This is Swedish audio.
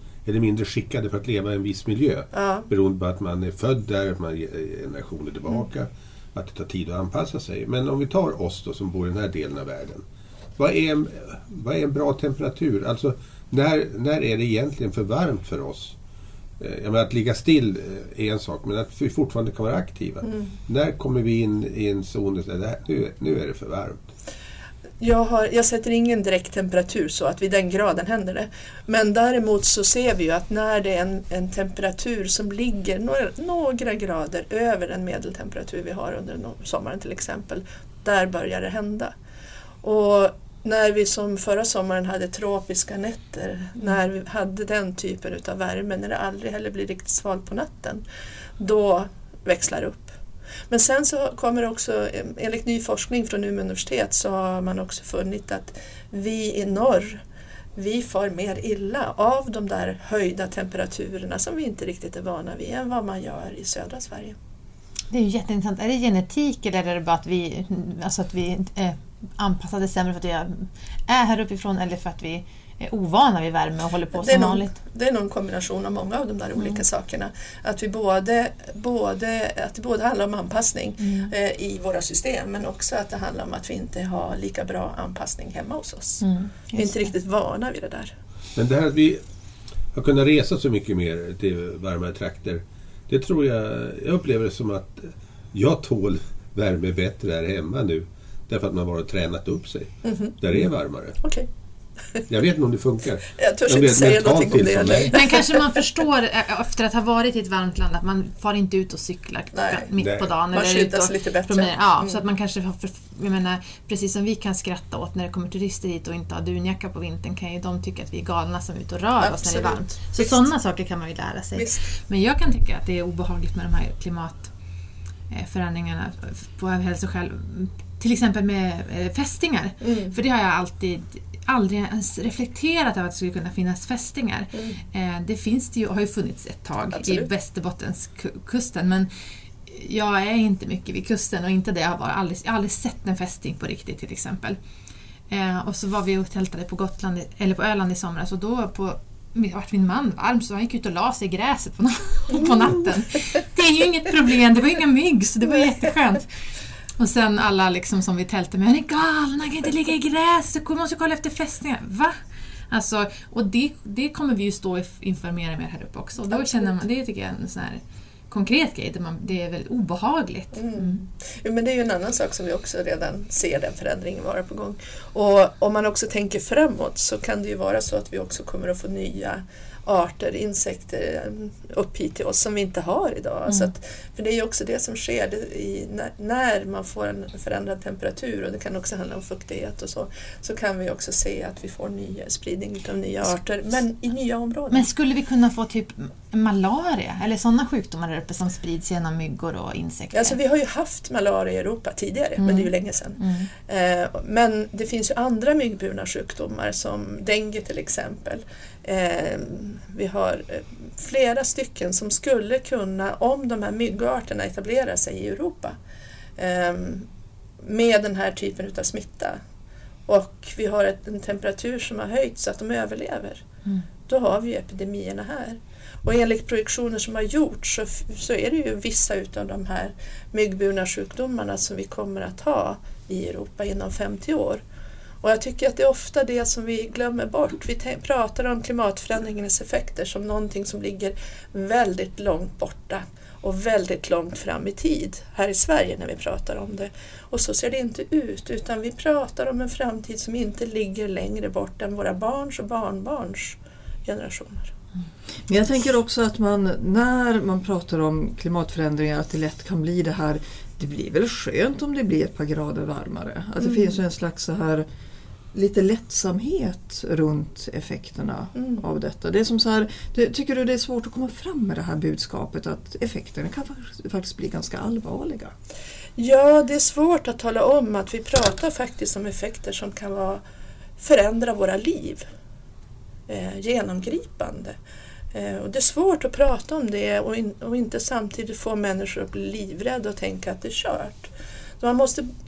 eller mindre skickade för att leva i en viss miljö. Ja. Beroende på att man är född där, att man är generationer tillbaka. Mm att det tar tid att anpassa sig. Men om vi tar oss då som bor i den här delen av världen. Vad är en, vad är en bra temperatur? Alltså när, när är det egentligen för varmt för oss? Eh, jag menar, att ligga still eh, är en sak, men att vi fortfarande kan vara aktiva. Mm. När kommer vi in i en zon där nu, nu är det för varmt? Jag, har, jag sätter ingen direkt temperatur så att vid den graden händer det. Men däremot så ser vi ju att när det är en, en temperatur som ligger några, några, grader över den medeltemperatur vi har under sommaren till exempel, där börjar det hända. Och när vi som förra sommaren hade tropiska nätter, när vi hade den typen av värme, när det aldrig heller blir riktigt svalt på natten, då växlar det upp. Men sen så kommer också, enligt ny forskning från Umeå universitet så har man också funnit att vi i norr vi far mer illa av de där höjda temperaturerna som vi inte riktigt är vana vid än vad man gör i södra Sverige. Det är ju jätteintressant. Är det genetik eller är det bara att vi, alltså att vi eh, är anpassade sämre för att vi är här uppifrån eller för att vi är ovana vid värme och håller på det är som nog, vanligt. Det är nog en kombination av många av de där olika Mm. sakerna. Att, vi både, både, att det både handlar om anpassning Mm. eh, i våra system men också att det handlar om att vi inte har lika bra anpassning hemma hos oss. Mm, Vi är inte riktigt vana vid det där. Men det här att vi har kunnat resa så mycket mer till varmare trakter. Det tror jag, jag upplever det som att jag tål värme bättre här hemma nu. Därför att man bara har tränat upp sig. Mhm. Där det är varmare. Okej, Jag vet inte om det funkar. jag törs Men inte säga någonting om det. eller? Men kanske man förstår eh, efter att ha varit i ett varmt land att man far inte ut och cyklar Nej. mitt Nej. på dagen. Man eller skyddar ut sig och lite bättre. promenerar. Ja, Mm. så att man kanske har, för, jag menar, precis som vi kan skratta åt när det kommer turister hit och inte har dunjacka på vintern kan ju de tycka att vi är galna som är ute och rör oss när det är Absolut. varmt. Så Visst. sådana saker kan man ju lära sig. Visst. Men jag kan tycka att det är obehagligt med de här klimatförändringarna på hälsoskäl. Till exempel med eh, fästingar. Mm. För det har jag alltid aldrig ens reflekterat över att det skulle kunna finnas fästingar. Mm. Eh, det finns det ju, har ju funnits ett tag i Absolut. Västerbottenskusten men jag är inte mycket vid kusten och inte det jag har varit. Aldrig, jag har aldrig sett en fästing på riktigt till exempel. Eh, och så var vi och tältade på, Gotland, eller på Öland i somras och då på vart min man varm så han gick ut och la sig i gräset på, på natten. Det är ju inget problem, det var inga mygg så det var jätteskönt. Och sen alla liksom som vi tältade med, han är galen, han kan inte ligga i gräset, jag måste kolla efter fästingar. Va? Alltså, och det, det kommer vi ju stå inför mer och mer här uppe också. Och då Absolut. känner man, det tycker jag är en sån här konkret grej, där man, det är väldigt obehagligt. Mm. Jo, men det är ju en annan sak som vi också redan ser den förändringen vara på gång. Och om man också tänker framåt så kan det ju vara så att vi också kommer att få nya arter, insekter eh, upp hit till oss som vi inte har idag. Mm. Så att, för det är ju också det som sker det i, när, när man får en förändrad temperatur och det kan också handla om fuktighet och så, så kan vi också se att vi får ny spridning av nya arter, men i nya områden. Men skulle vi kunna få typ malaria eller sådana sjukdomar uppe som sprids genom myggor och insekter? Alltså, vi har ju haft malaria i Europa tidigare, Mm. men det är ju länge sedan. mm. Eh, Men det finns ju andra myggburna sjukdomar som dengue till exempel. Eh, Vi har eh, flera stycken som skulle kunna, om de här myggarterna etablerar sig i Europa, eh, med den här typen av smitta och vi har en temperatur som har höjts så att de överlever, Mm. då har vi epidemierna här. Och enligt projektioner som har gjorts så, så är det ju vissa utav de här myggburna sjukdomarna som vi kommer att ha i Europa inom 50 år. Och jag tycker att det är ofta det som vi glömmer bort. Vi pratar om klimatförändringens effekter som någonting som ligger väldigt långt borta och väldigt långt fram i tid här i Sverige när vi pratar om det. Och så ser det inte ut utan vi pratar om en framtid som inte ligger längre bort än våra barns och barnbarns generationer. Men jag tänker också att man när man pratar om klimatförändringar att det lätt kan bli det här det blir väl skönt om det blir ett par grader varmare. Att det Mm. finns en slags så här lite lättsamhet runt effekterna Mm. av detta. Det är som så här, det, tycker du det är svårt att komma fram med det här budskapet att effekterna kan faktiskt- bli ganska allvarliga? Ja, det är svårt att tala om att vi pratar faktiskt om effekter som kan vara, förändra våra liv eh, genomgripande. Eh, och det är svårt att prata om det och, in, och inte samtidigt få människor att bli livrädda och tänka att det är kört. Man måste